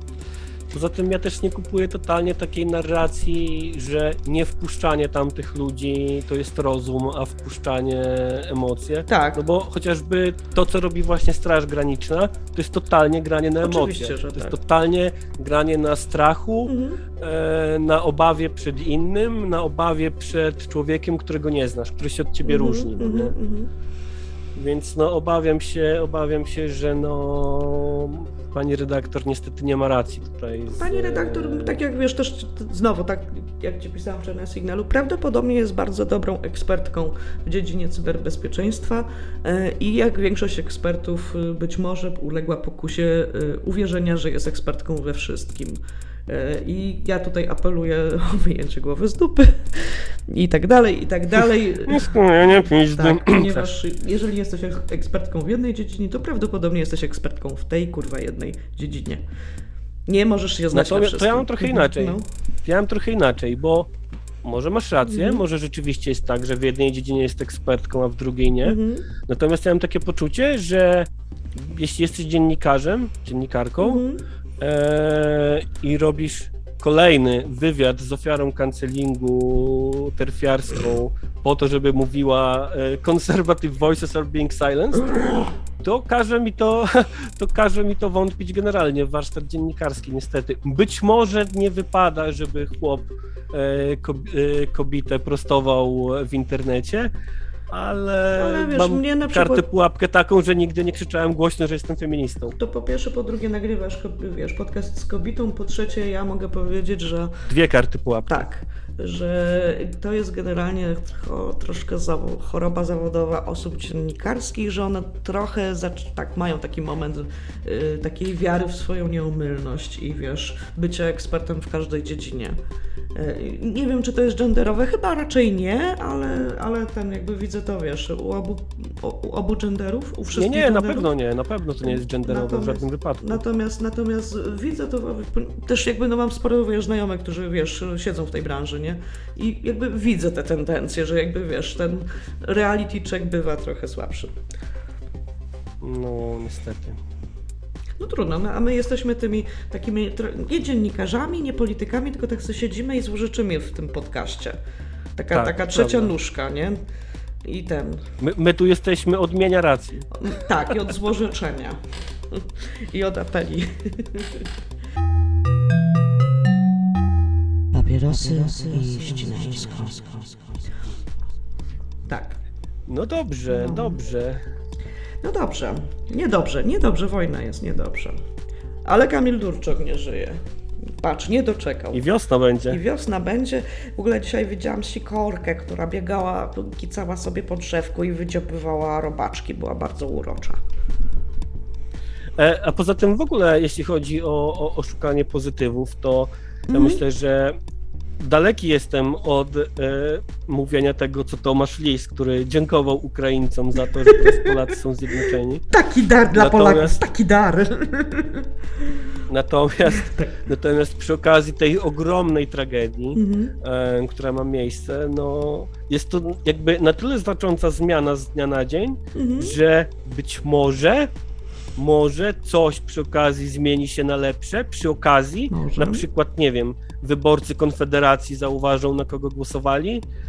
Poza tym ja też nie kupuję totalnie takiej narracji, że nie wpuszczanie tamtych ludzi to jest rozum, a wpuszczanie emocje. Tak. No bo chociażby to, co robi właśnie Straż Graniczna, to jest totalnie granie na emocje. Oczywiście, że to jest tak. totalnie granie na strachu, Mhm. e, na obawie przed innym, na obawie przed człowiekiem, którego nie znasz, który się od ciebie Mhm, różni. No, mhm, mhm. Więc no obawiam się, obawiam się, że no pani redaktor niestety nie ma racji tutaj. Z, Pani redaktor, tak jak wiesz, też znowu, tak jak Ci pisałam wczoraj na sygnalu, prawdopodobnie jest bardzo dobrą ekspertką w dziedzinie cyberbezpieczeństwa e, i jak większość ekspertów e, być może uległa pokusie e, uwierzenia, że jest ekspertką we wszystkim. E, I ja tutaj apeluję o wyjęcie głowy z dupy i tak dalej, i tak dalej. Nie pizdy. Tak, ponieważ jeżeli jesteś ek- ekspertką w jednej dziedzinie, to prawdopodobnie jesteś ekspertką w tej kurwa jednej dziedzinie. Nie możesz się znać na Natomiast to wszystkim. ja mam trochę inaczej. No. Ja mam trochę inaczej, bo może masz rację, Mhm. może rzeczywiście jest tak, że w jednej dziedzinie jest ekspertką, a w drugiej nie. Mhm. Natomiast ja mam takie poczucie, że jeśli jesteś dziennikarzem, dziennikarką Mhm. E, i robisz kolejny wywiad z ofiarą kancelingu terfiarską po to, żeby mówiła e, conservative voices are being silenced, to każe mi to, to każe mi to wątpić generalnie w warsztat dziennikarski niestety. Być może nie wypada, żeby chłop e, e, kobietę prostował w internecie, ale, Ale wiesz, mam mnie na kartę przykład- pułapkę taką, że nigdy nie krzyczałem głośno, że jestem feministą. To po pierwsze, po drugie nagrywasz wiesz, podcast z kobietą, po trzecie ja mogę powiedzieć, że Dwie karty pułapki. tak, że to jest generalnie troszkę zawo- choroba zawodowa osób dziennikarskich, że one trochę tak mają taki moment y, takiej wiary w swoją nieomylność i wiesz, bycia ekspertem w każdej dziedzinie. Y, nie wiem, czy to jest genderowe, chyba raczej nie, ale, ale ten jakby widzę to, wiesz, u obu, u, u obu genderów, u Nie, wszystkich nie, na genderów. pewno nie, na pewno to nie jest genderowe w Natomiast- żadnym wypadku. Natomiast, natomiast widzę to, też jakby no mam sporo wiesz, znajomych, którzy wiesz, siedzą w tej branży, nie? I jakby widzę te tendencje, że jakby wiesz, ten reality check bywa trochę słabszy. No, niestety. No trudno, no, a my jesteśmy tymi takimi nie dziennikarzami, nie politykami, tylko tak sobie siedzimy i złożyczymy w tym podcaście. Taka, Tak, taka trzecia prawda. nóżka, nie? I ten. My, my tu jesteśmy odmienia racji. Tak, i od złożyczenia. I od apeli. Papierosy i ścinańsko. Tak. No dobrze, No. dobrze. No dobrze, niedobrze, niedobrze, wojna jest niedobrze. Ale Kamil Durczok nie żyje. Patrz, nie doczekał. I wiosna I będzie. wiosna będzie. W ogóle dzisiaj widziałam sikorkę, która biegała, kicała sobie po drzewku i wydziobywała robaczki. Była bardzo urocza. E, a poza tym w ogóle, jeśli chodzi o, o, o szukanie pozytywów, to ja Mhm. myślę, że daleki jestem od e, mówienia tego, co Tomasz Lis, który dziękował Ukraińcom za to, że teraz Polacy są zjednoczeni. Taki dar dla Natomiast- Polaków, taki dar. Natomiast, natomiast przy okazji tej ogromnej tragedii, Mhm. e, która ma miejsce, no jest to jakby na tyle znacząca zmiana z dnia na dzień, Mhm. że być może, może coś przy okazji zmieni się na lepsze, przy okazji, Może. na przykład, nie wiem, wyborcy Konfederacji zauważą, na kogo głosowali,